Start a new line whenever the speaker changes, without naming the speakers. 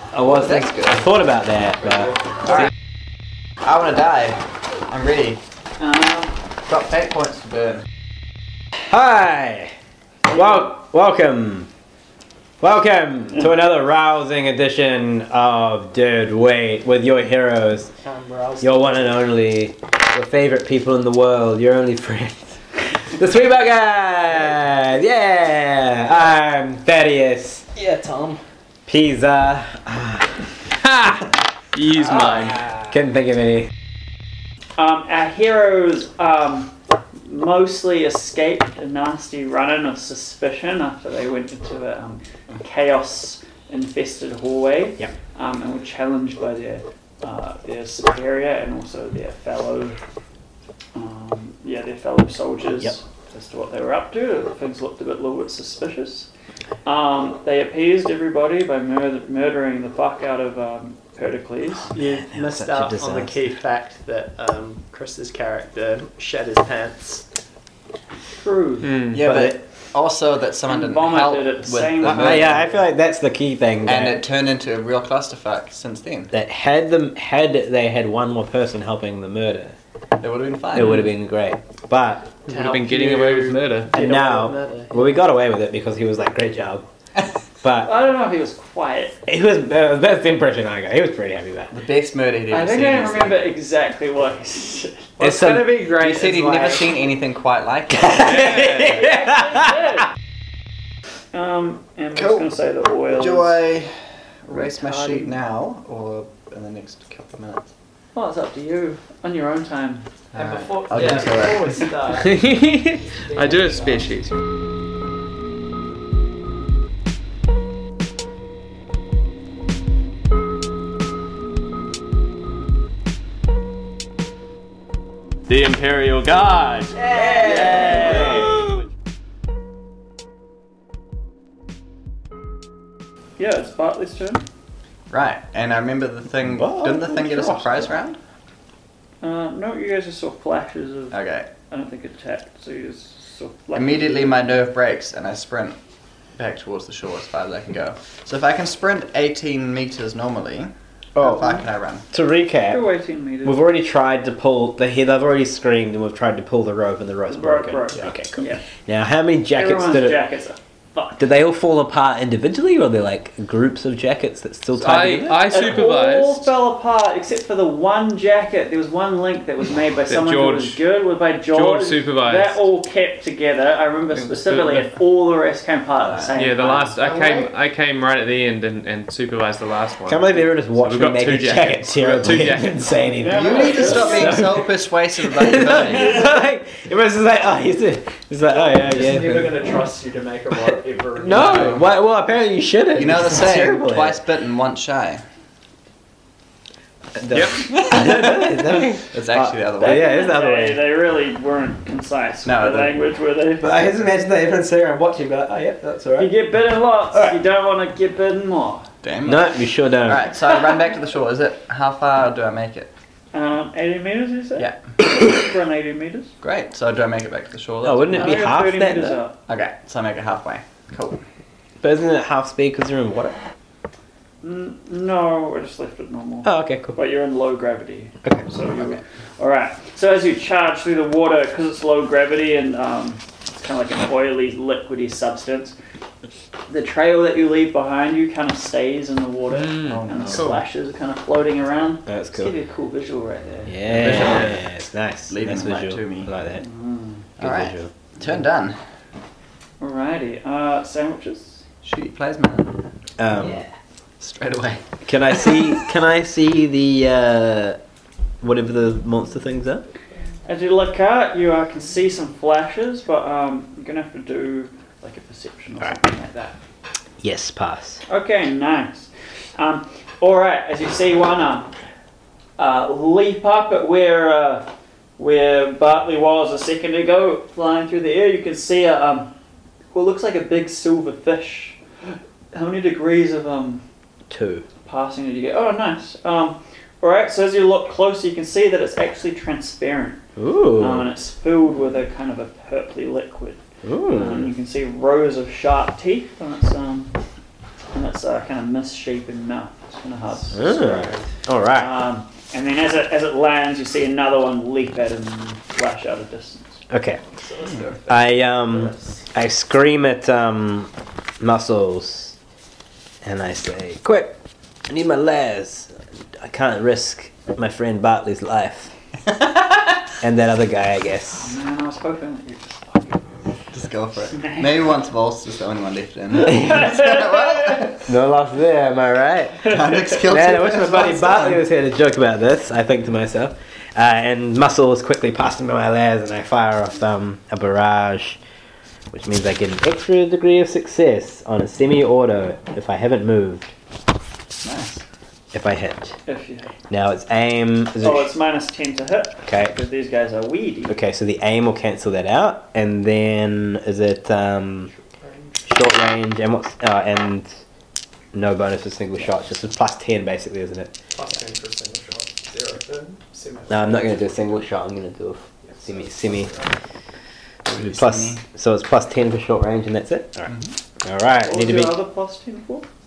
I was
That's
thinking,
good.
I thought about that, but
I wanna die. I'm ready.
Uh,
Um,
Got fate points to burn.
hi, well, welcome, welcome to another rousing edition of Dude Wait with your heroes,
I'm roused.
your one and only, your favorite people in the world, your only friends, the Sweetback Guys. Yeah, I'm Thaddeus
Yeah, Tom.
Pisa. Ah.
Ha! Use mine.
Couldn't think of any.
Um, our heroes um, mostly escaped a nasty run-in of suspicion after they went into the um, chaos-infested hallway
Yep.
um, and were challenged by their uh, their superior and also their fellow um, yeah their fellow soldiers
Yep.
as to what they were up to. Things looked a bit little bit suspicious. Um, they appeased everybody by murder- murdering the fuck out of um, Pericles.
You
such
missed
a
out on the
disaster.
key fact that um, Chris's character shed his pants.
True.
Hmm.
Yeah, but, also that someone
And
didn't
vomited
help
at the
with
same
the
time.
Uh,
murder.
yeah, I feel like that's the key thing.
Uh-uh. And
that-
it turned into a real clusterfuck since then.
that had them had they had one more person helping the murder,
It would have been fine.
it would have been great.
To
But
Would have been
help
getting
you
away with murder.
get away
and now,
with murder.
well, we got away with it because he was like, "Great job." But
I don't know if he was quiet.
he was uh, that's the impression I got. He was pretty happy about. It.
The best murder he'd
I
ever
think
seen.
I
was-
remember exactly what he said.
Well,
It's
it's gonna
some-
be great.
He said
is
he'd
like,
never seen anything quite like it.
Um, and
Cool.
I'm just gonna say the oil.
Do
is-
I erase my
Retarded.
sheet now or in the next couple of minutes?
Well, it's up to you. On your own time.
And
Alright,
before,
I'll
yeah,
get to that.
before we start,
I do have spare sheets. The Imperial Guard.
Yeah, it's Bartley's turn.
Right, and I remember the thing.
Well,
didn't the thing get a
sure.
surprise round?
Uh, no, you guys just saw flashes of.
Okay.
I don't think attacked, so you just saw flashes.
Immediately my nerve breaks and I sprint back towards the shore as far as I can go. So if I can sprint 18 meters normally, how far can I run?
to recap,
Go 18 meters.
we've already tried to pull the. They've already screamed and we've tried to pull the rope and the rope's
The rope
broken.
broke, yeah.
Okay, cool.
Yeah.
Now, how many jackets
Everyone's
did it?
jackets are fucked.
Did they all fall apart individually, or are they like groups of jackets that still tied
I,
together?
I
It all
supervised.
fell apart except for the one jacket. There was one link that was made by
That
someone
George-
who was good, was by George.
George supervised.
That all kept together. I remember
It was
specifically,
the-
and all the rest came part of the same.
Yeah, the
time.
last I came I came right at the end and, and supervised the last one.
Can't believe everyone just watched
we've
me
got
make
two
a jacket
jackets. We've got
tear up
two
and
jackets.
didn't say anything.
You need to stop being so persuasive about your building.
like, it was just like, oh, he's a, it's like, oh yeah,
just never
yeah.
gonna trust you to make a whatever.
No, why, well, apparently you shouldn't.
You know the
It's
saying,
terrible.
twice bitten, once shy.
The- Yep.
It's actually the other
Uh,
way.
yeah, it's the other
They-
way.
They really weren't concise
No,
with the
they-
language, were they?
but I just imagine that everyone's sitting around watching, but oh yeah, that's
you
alright.
get bitten lots,
Alright.
you don't want to get bitten more.
Damn it.
No, you sure don't.
Alright, so I run back to the shore. Is it how far do I make it?
Um, 80 meters, you say?
Yeah.
Run 80 meters.
Great. So do I make it back to the shore?
Oh, wouldn't it
No,
be
you're
half
30
that?
meters
though?
up.
Okay, so I make it halfway. Cool.
But isn't it half speed because you're in water?
N- no, I just left it normal.
Oh, okay, cool.
But you're in low gravity.
Okay.
So you
Okay.
all right. So as you charge through the water, because it's low gravity and um, it's kind of like an oily, liquidy substance, the trail that you leave behind you kind of stays in the water,
Oh,
and the
no.
splashes are kind of floating around.
That's
It's
cool.
giving a cool visual right there.
Yeah, it's nice.
Leading
Nice
the light
visual.
to me.
I like that. Good
Alright.
visual.
Turn done.
Alrighty. Uh, sandwiches.
Shoot your plasma.
Um,
Straight away.
Can I see? Can I see the uh, whatever the monster things are?
As you look out, you uh, can see some flashes, but um, you're gonna have to do like a perception or something like that.
Yes, pass.
Okay, nice. Um, all right, as you see one um, uh, leap up at where uh, where Bartley was a second ago, flying through the air, you can see a um, what looks like a big silver fish. How many degrees of um,
Two.
passing did you get? Oh, nice. Um, all right. So as you look closer, you can see that it's actually transparent,
Ooh.
um, and it's filled with a kind of a purply liquid. Um,
Ooh.
you can see rows of sharp teeth on its um, on its uh, kind of misshapen mouth. It's kind of hard. to
Ah.
describe.
All right.
Um, and then as it as it lands, you see another one leap at him and flash out of distance.
Okay.
So let's go.
I um I scream at um muscles, and I say, "Quick! I need my lares. I can't risk my friend Bartley's life." and that other guy, I guess.
Man, I was hoping that you just.
Just go for it.
Nice.
Maybe once Volster's the only one left in. What?
No loss there, am I right?
Alex killed
Man, I
two
wish my
birds
buddy
with one
Bartley
stone.
was here to joke about this. I think to myself. Uh, and muscles quickly pass me my lares, and I fire off um, a barrage, which means I get an extra degree of success on a semi-auto if I haven't moved.
Nice.
If I hit.
If you,
Now it's aim. Is it-
oh, it's minus ten to hit
okay.
because these guys are weedy.
Okay, so the aim will cancel that out, and then is it um, short range and what's uh, and no bonus for single shots? Just a plus ten, basically, isn't it?
Plus 10 for a single shot. Zero for semi.
No, I'm not going to do a single shot. I'm going to do a f- semi, semi.
Really
Plus,
semi.
so it's plus ten for short range, and that's it. All right.
Mm-hmm.
All right.
What
I need
was
to
your
beat
other plus ten for?